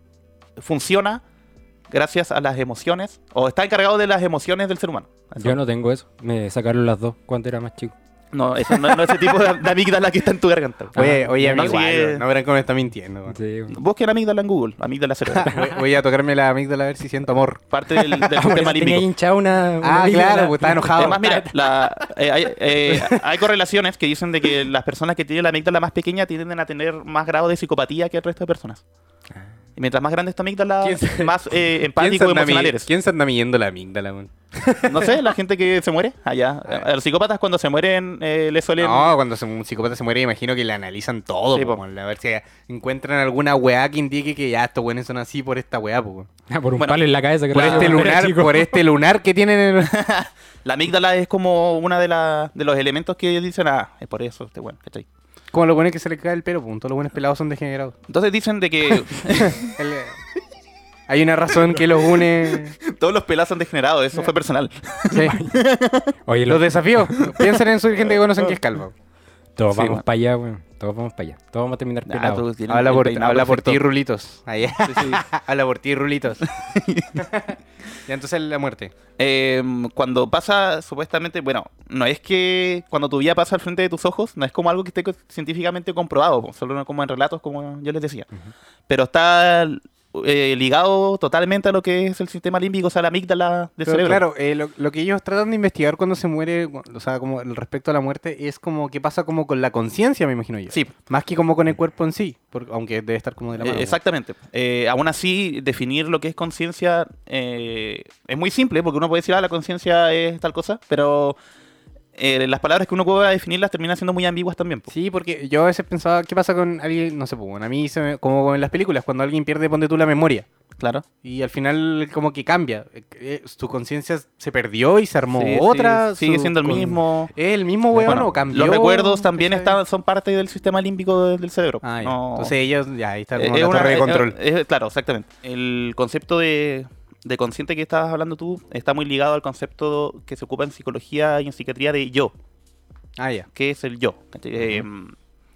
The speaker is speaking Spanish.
funciona gracias a las emociones, o está encargado de las emociones del ser humano. Eso. Yo no tengo eso. Me sacaron las dos cuando era más chico. No, eso no, no ese tipo de, de amígdala que está en tu garganta. Oye, oye, No, amigo, sí, algo, eh. no verán cómo me está mintiendo. weón. Sí. Busquen amígdala en Google, amígdala cerebral. Voy, voy a tocarme la amígdala a ver si siento amor. parte del, del Ah, por sistema eso tenía límbico. hinchada una, una Ah, amiga, claro, la- pues estaba enojado. Además, mira, la- eh, hay, eh, hay correlaciones que dicen de que las personas que tienen la amígdala más pequeña tienden a tener más grado de psicopatía que el resto de personas. Y mientras más grande es tu amígdala, Ah. ¿Quién se- más eh, ¿Quién empático se, y anda mi- emocional eres. quién se anda midiendo la amígdala, weón? No sé, la gente que se muere allá. Ah. A los psicópatas cuando se mueren eh, les suelen... No, cuando se- un psicópata se muere, imagino que le analizan todo, Sí, po, po. weón, a ver si encuentran alguna weá que indique que ya estos weones son así por esta weá, po, weón. Ah, por un Bueno, palo en la cabeza. que Por le este dieron, lunar, chico. por este lunar que tienen en el... La amígdala es como uno de, la- de los elementos que dicen, ah, es por eso este bueno, ¿cachai? Como lo bueno es que se le cae el pelo, po, todos los buenos pelados son degenerados. Entonces dicen de que El- eh, Hay una razón que los une. todos los pelados son degenerados, eso fue personal. Sí. Oye, Los los desafíos. Piensen en su gente que conocen que es calva. Todos Sí, vamos bueno. Ah, para allá, weón. Todos vamos para allá. Todos vamos a terminar Nah, pelados. todos tienen Habla el por, peinado habla por ti, perfecto. Rulitos. Ahí. habla por ti, Rulitos. y entonces la muerte. Eh, cuando pasa, supuestamente, bueno, no es que cuando tu vida pasa al frente de tus ojos, no es como algo que esté co- científicamente comprobado, po, solo como en relatos, como yo les decía. Pero está eh, ligado totalmente a lo que es el sistema límbico, o sea, la amígdala del Pero cerebro. claro, eh, lo, lo que ellos tratan de investigar cuando se muere, o sea, como el respecto a la muerte, es como que pasa como con la conciencia, me imagino yo. Sí, Más que como con el cuerpo en sí, porque, aunque debe estar como de la mano. Eh, Exactamente. Eh, aún así, definir lo que es conciencia eh, es muy simple, porque uno puede decir, ah, la conciencia es tal cosa, pero eh, las palabras que uno pueda definirlas terminan siendo muy ambiguas también. po. Sí, porque yo a veces pensaba, ¿qué pasa con alguien? No sé, pues, bueno, a mí, se me- como en las películas, cuando alguien pierde, ponte tú la memoria. Claro. Y al final como que cambia. Eh, eh, su conciencia se perdió y se armó Sí, sí, otra. sigue su- siendo el con- mismo. ¿Es el mismo weón Bueno, o cambió? Los recuerdos también ¿Cachai? están, son parte del sistema límbico de- del cerebro. Ah, ya. No- Entonces ellos, ya, ahí está Eh, como es la una- torre de eh, control. eh, eh, claro, exactamente. El concepto de, de consciente que estabas hablando tú está muy ligado al concepto que se ocupa en psicología y en psiquiatría de yo. ah, ya. qué es el yo. ¿cachai? Eh,